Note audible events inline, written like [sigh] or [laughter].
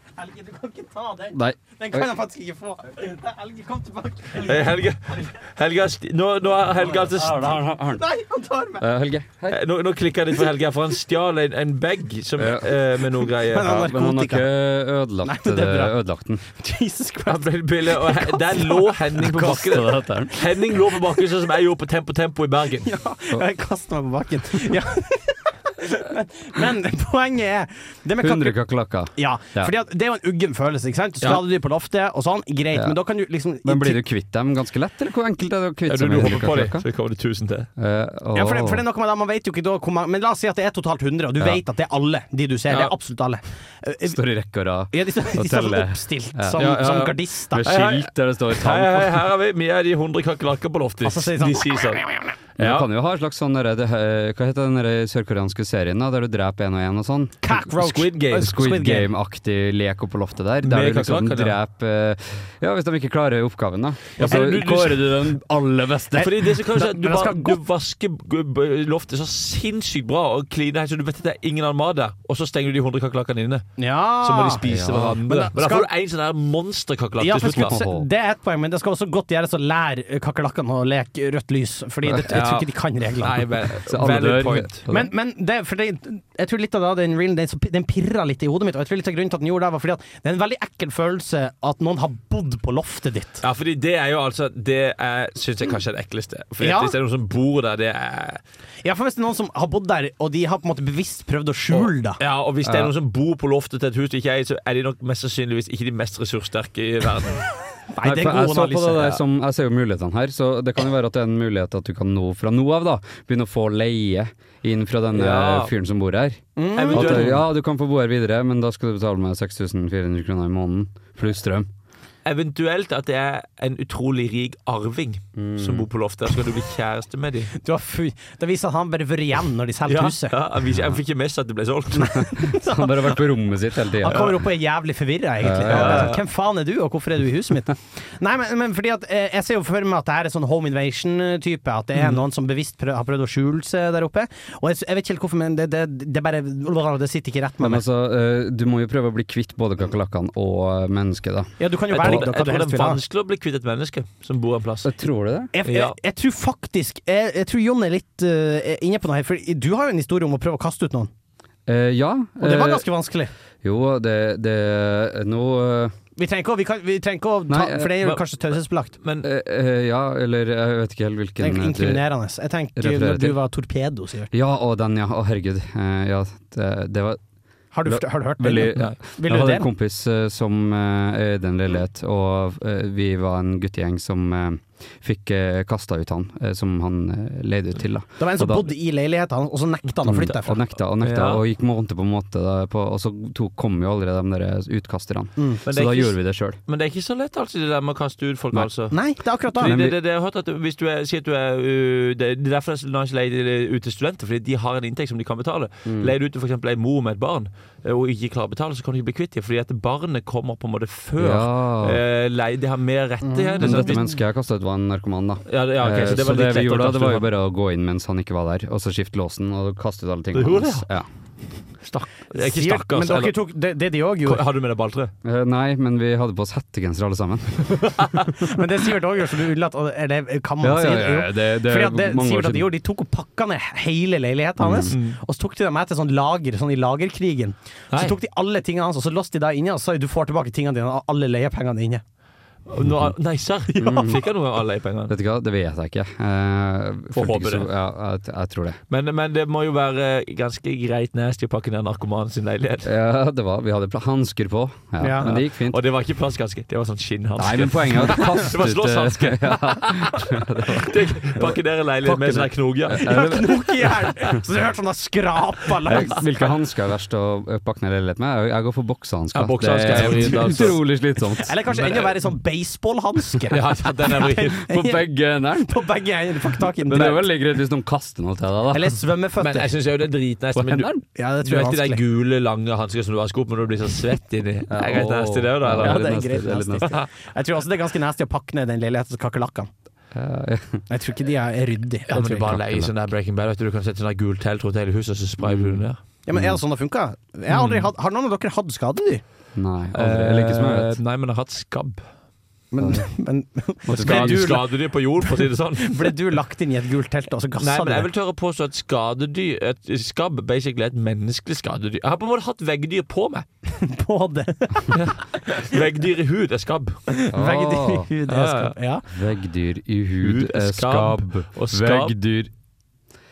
Helge, du kan ikke ta den. Nei. Den kan kan jeg jeg faktisk ikke få. Helge, kom tilbake. Eh, Helga, Helga sti- nå, nå er Helga altså st- Nei, han tar [laughs] meg. Eh, Helge, hei. Eh, Nå, nå klikker jeg litt for Helga, for han stjal en, en bag som, Ja. eh, med noe Men greier. han- Ja, men han har narkotika. ikke Nei, ødelagt, men det er det- bra. ødelagt den. Jesus Han Christ. ble billig, og he- der lå Henning på bakken. Henning lå på bakken sånn som jeg gjorde på Tempo Tempo i Bergen. Ja, jeg kaster meg på bakken. Ja. [laughs] Men, men poenget er det med 100 kaker... kakerlakker. Ja, Ja. fordi at det er jo en uggen følelse. ikke sant? Skader du på loftet og sånn, greit, Ja. men da kan du liksom Men blir du kvitt dem ganske lett, eller hvor enkelt er det å Ja, kvitte du, seg du med hopper på dem, 100 så kommer det tusen til. Ja, for det, for det er noe med det, man vet jo ikke da hvor mange Men la oss si at det er totalt 100, og du Ja. vet at det er alle de du ser. Ja. Det er absolutt alle. Eh, Står i rekke og rad Ja, de står de står teller. oppstilt Ja. Som, Ja, ja, ja. som gardister. med skilt der det står Hei, hei, tann. her er vi. Vi er de 100 kakerlakker på loftet. Altså, si sånn. De sier sånn. Du Ja. kan jo ha en slags sånn derre- det- Hva heter den derre sørkoreanske serien da, der du dreper en og en og sånn? Cockroach. Squid Game. Squid Squid Game. Game-aktig lek oppe på loftet der, der Med du liksom kakerlakker, ja. dreper eh, Ja, hvis de ikke klarer oppgaven, da. Og så for du- du- kårer du den aller Eh, beste. Fordi det som kan skje, er at du, Men det bare, skal du vasker g- b- loftet så sinnssykt bra og kliner helt, så du vet at det er ingen annen mat der. Og så stenger du de 100 kakerlakkene inne. Ja. Så må de spise Ja. hverandre. Ah. Men Men da, da- får du en sånn der monsterkakerlakk Ja, for til jeg slutt. skulle da. si- det er et poeng, men det skal også godt gjøres å lære kakerlakkene å leke rødt lys. Fordi det, jeg tror ikke de kan Nei, reglene. vel, [laughs] Så alle valid dør. point. Men, men det, for det, jeg tror litt av det, den reelen den, som- den pirra litt i hodet mitt. Og jeg tror litt av grunnen til at den gjorde det, var fordi at det er en veldig ekkel følelse at noen har bodd på loftet ditt. Ja, fordi det er jo altså Det er, synes jeg kanskje er det ekleste. Fordi Ja. at Hvis det er noen som bor der, det er Ja, for hvis det er noen som har bodd der, og de har på en måte bevisst prøvd å skjule det Ja, Og hvis det er noen som bor på loftet til et hus du ikke er i, så er de nok mest sannsynligvis ikke de mest ressurssterke i [laughs] verden. Nei, det er Nei, for god jeg, så på det analyse. der som, jeg ser jo mulighetene her, så det kan jo være at det er en mulighet at du kan nå fra nå av da begynne å få leie inn fra denne Ja. fyren som bor her. Mm. At, Eventuelt, ja, du kan få bo her videre, men da skal du betale meg 6400 kroner i måneden pluss strøm. eventuelt at det er en utrolig rik arving som bor på loftet. Så kan du bli kjæreste med dem. Du har fu- Det viser at han bare var igjen når de selger Ja, huset. ja, jeg fikk- jeg fikk ikke med seg at det ble solgt. Så han bare har vært på rommet sitt hele Han tida. kommer opp og er jævlig forvirra, egentlig. Hvem faen er du, og hvorfor er du i huset mitt? [laughs] Nei, men, men fordi at eh, jeg ser jo for meg at det her er sånn home invasion-type. At det er Mm. noen som bevisst prøv, har prøvd å skjule seg der oppe. Og jeg, jeg vet ikke helt hvorfor, men det, det, det bare Det sitter ikke rett med Men meg. altså, eh, du må jo prøve å bli kvitt både kakerlakkene og eh, mennesket, da. Ja, du kan jo Jeg tror, velge jeg da hva tror du det helst er vil ha. vanskelig å bli kvitt et menneske som bor en plass. Så tror du det? Jeg, Ja. jeg, jeg tror faktisk Jeg, jeg tror Jon er litt eh, inne på noe her, for du har jo en historie om å prøve å kaste ut noen. Eh, ja. Og det var eh, ganske vanskelig. Jo, det, det Nå eh, Vi trenger ikke å, vi kan, vi trenger ikke å ta Nei, eh, For det er jo hva- kanskje taushetsbelagt. Men eh, eh, Ja, eller jeg vet ikke Det er helt hvilken jo Inkriminerende. Jeg tenker refererer når du til. var torpedo, Sivert. Ja, å, den, ja. Å, herregud. Eh, ja, det, det var Har du, Det- har du hørt veldig det? ja. Vil Jeg du hadde det? en kompis eh, som eh, eide en leilighet, og eh, vi var en guttegjeng som eh, fikk uh, kasta ut han, eh, som han eh, leide ut til. da. Det var en som Og da- Mm, bodde i leiligheten, og så nekta han å flytte Og derfra. nekta og nekta, Ja. og gikk måned på måned, da, på, og så tok, kom jo allerede de der utkasterne. Mm. Men Så det er da ikke- gjorde vi det sjøl. Men det er ikke så lett alltid det der med å kaste ut folk, Nei. altså. Nei, det er akkurat da. Fordi Nei, det, men- det, det, jeg har hørt at hvis du er, sier at du er uh, Det det er derfor det er så nice å leie det ut til studenter, fordi de har en inntekt som de kan betale. Mm. Leier du ut til f.eks. ei mor med et barn eh, og ikke klarer å betale, så kan du ikke bli kvitt det, fordi at barnet kommer på en måte før ja. Ja. leie. De har mer rettigheter. sant? Men dette sånn Hvis- mennesket jeg kasta ut, var en narkoman, da. ja, det- ja, ok, Eh, så det var litt vi lett å gjorde da, kaste det var jo ut han. bare å gå inn mens han ikke var der, og så skifte låsen og kaste ut alle tingene Du gjorde det, Ja. Stakk, det er Eh, ikke Sivert, Men stakkars. dere Eller, tok det, det de òg gjorde. har du med deg balltre? Eh, Nei, men vi hadde på oss hettegenser alle sammen. Men det Sivert òg gjorde, så du unnlater å- Eller kan [laughs] man Ja, si ja, det? ja, Jo. ja, det, det Fordi er at det, mange Sivert at de, år siden. Mm. gjorde, de tok og pakka ned hele leiligheten hans, og så tok de dem med til sånn lager, sånn i lagerkrigen. Nei. Så tok de alle tingene hans, og så låste de deg inne, og så sa de, du får tilbake tingene dine og alle leiepengene dine. Nå, nei, serr? Fikk jeg noen av alle leiepengene? Vet du hva, det vet jeg ikke. Eh, Får følte håpe ikke så, ja, jeg, jeg tror det. Men, men det må jo være ganske greit nasty å pakke ned narkomanen sin leilighet. Ja, det var, vi hadde pla- hansker på, ja, Ja. men det gikk fint. Og det var ikke plasthanske, det var sånn skinnhanske. Nei, men [laughs] poenget er at eh, Det var [laughs] kastet slåsshanske. ja, [laughs] Pakke ned en leilighet med Pakke sånn her knogjern. Ja, [laughs] men- Knok i hjel! Så du hørte sånn at skrapa langs. eh, Hvilke hansker er verst å pakke ned leilighet med? Jeg- Jeg går for boksehansker. Ja, boksehansker er det vrient, er altså. utrolig slitsomt. Eller kanskje enda verre i sånn baseballhanske. Ja, ja, den [laughs] er vrien. På begge hendene. På begge hender. Fuck tak i den. Men det er veldig greit hvis noen kaster noe til deg, da. Eller Men svømmeføtter. jeg syns jo det er dritnasty. På Men du, hendene? Ja, det du tror jeg vet er de der vanskelig. gule, lange hanskene som du vasker opp, men du blir så svett inni. Det er greit nasty, det òg, da. Ja, Eller? det er nasty, greit det er litt nasty. Jeg tror også det er ganske nasty å pakke ned den leiligheten til kakerlakkene. Ja, Jeg tror ikke de er er ryddige. Ja, men du bare leier kakken, sånn der Breaking Bad. Vet du, du kan sette sånn der gult telt rundt hele huset, og så sprayer du det ned. Ja, men Er det sånn det funka? Jeg har, aldri hatt, har noen av dere hatt skadedyr? Nei, aldri. Eller ikke som jeg vet. Eh, Nei, men jeg har hatt skabb. Men, [laughs] men ble, Skade- du, Skadedyr på jord, for å si [laughs] det sånn. ble du lagt inn i et gult telt, og så Nei, gassa du? men jeg det? vil tørre å påstå at skadedyr et Skabb basically er et menneskelig skadedyr. Jeg har på en måte hatt veggdyr på meg. På det. Veggdyr i hud er [laughs] skabb. Eh, Veggdyr i Ah, hud. Ja, Ja, ja. ja. Veggdyr i hud er skabb. Og skabb Veggdyr